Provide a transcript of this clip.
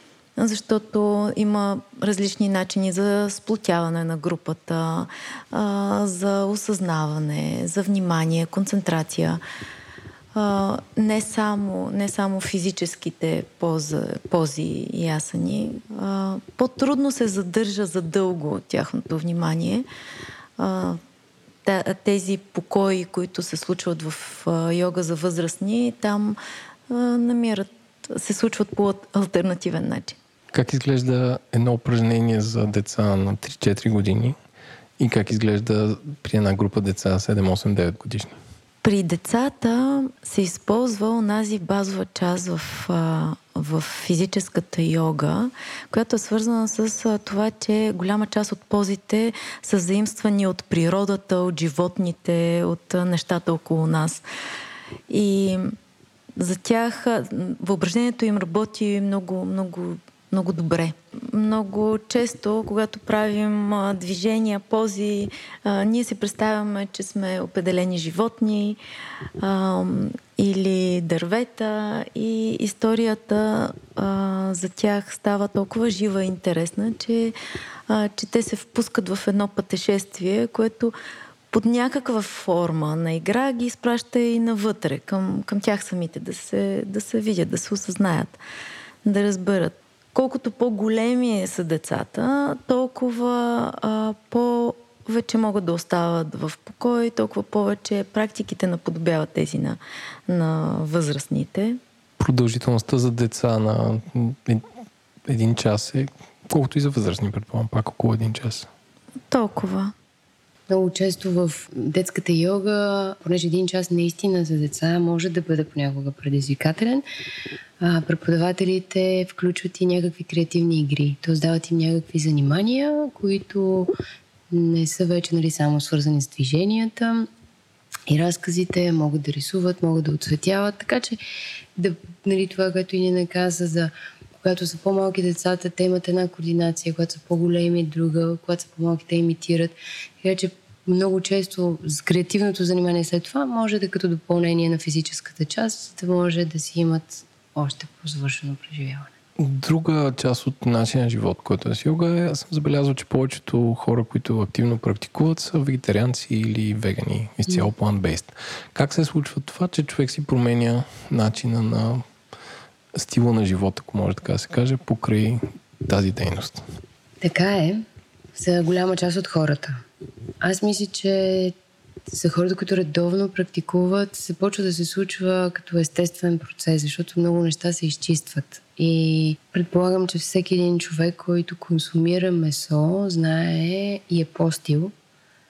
защото има различни начини за сплотяване на групата, за осъзнаване, за внимание, концентрация. Не само, не само физическите пози, пози и асани. По-трудно се задържа за дълго тяхното внимание. Тези покои, които се случват в йога за възрастни, там намират се случват по альтернативен начин. Как изглежда едно упражнение за деца на 3-4 години и как изглежда при една група деца 7-8-9 годишни? При децата се използва онази базова част в, в физическата йога, която е свързана с това, че голяма част от позите са заимствани от природата, от животните, от нещата около нас. И за тях въображението им работи много, много много добре. Много често, когато правим движения, пози, ние си представяме, че сме определени животни или дървета и историята за тях става толкова жива и интересна, че, че те се впускат в едно пътешествие, което под някаква форма на игра ги изпраща и навътре, към, към тях самите, да се, да се видят, да се осъзнаят, да разберат колкото по-големи са децата, толкова а, по- вече могат да остават в покой, толкова повече практиките наподобяват тези на, на възрастните. Продължителността за деца на един час е колкото и за възрастни, предполагам, пак около един час. Толкова. Много често в детската йога, понеже един час наистина за деца може да бъде понякога предизвикателен, а, преподавателите включват и някакви креативни игри. Т.е. дават им някакви занимания, които не са вече нали, само свързани с движенията и разказите, могат да рисуват, могат да отцветяват, така че да, нали, това, което и не каза за когато са по-малки децата, те имат една координация, когато са по-големи друга, когато са по-малки те имитират. Така че много често с креативното занимание след това може да като допълнение на физическата част, да може да си имат още по-завършено преживяване. Друга част от нашия живот, който е с йога, е, аз съм забелязал, че повечето хора, които активно практикуват, са вегетарианци или вегани, изцяло plant-based. Как се случва това, че човек си променя начина на стила на живота, ако може така да се каже, покрай тази дейност? Така е, за голяма част от хората. Аз мисля, че за хората, които редовно практикуват, се почва да се случва като естествен процес, защото много неща се изчистват. И предполагам, че всеки един човек, който консумира месо, знае и е постил,